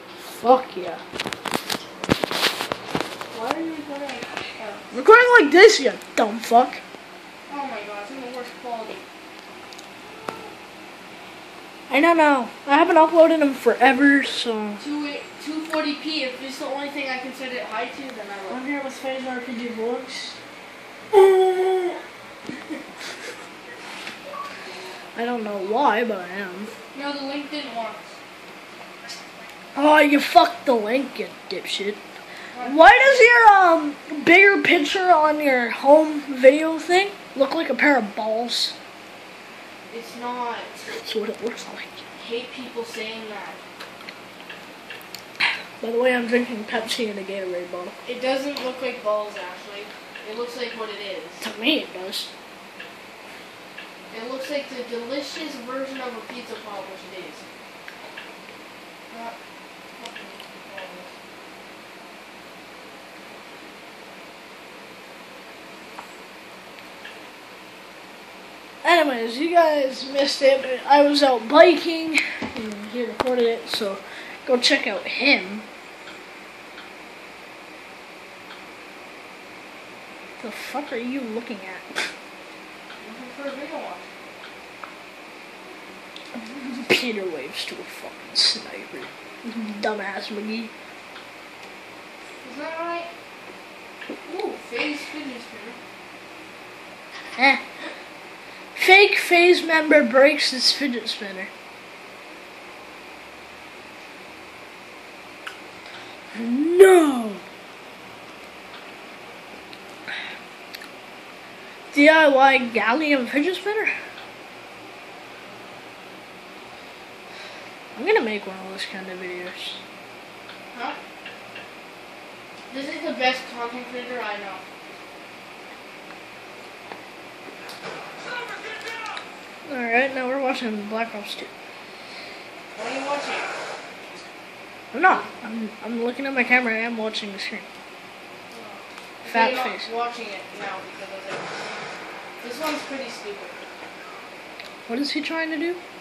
Fuck yeah. Why are you recording like oh. Recording like this, you dumb fuck. oh my god, it's in the worst quality. I don't know. I haven't uploaded them forever, so. 2 240p, if it's the only thing I can set it high to, then I will. I'm here with Phase RPG Vlogs. I don't know why, but I am. No, the link didn't want. Oh, you fucked the link, you dipshit. Why does your um bigger picture on your home video thing look like a pair of balls? It's not. That's what it looks like. I hate people saying that. By the way, I'm drinking Pepsi in a Gatorade bottle. It doesn't look like balls, actually. It looks like what it is. To me, it does. It looks like the delicious version of a pizza pop, which it is. Anyways, you guys missed it, I was out biking and he recorded it, so go check out him. The fuck are you looking at? Looking for a video watch. Peter waves to a fucking sniper. Dumbass McGee. Is that right? Ooh, face fidget spinner. Eh. Fake phase member breaks his fidget spinner. No. DIY gallium fidget spinner. I'm gonna make one of those kind of videos. Huh? This is the best content creator I know. Alright, now we're watching Black Ops 2. What are you watching? I'm not. I'm, I'm looking at my camera and I'm watching the screen. Oh. Fat You're not face. watching it now because of this. This one's pretty stupid. What is he trying to do?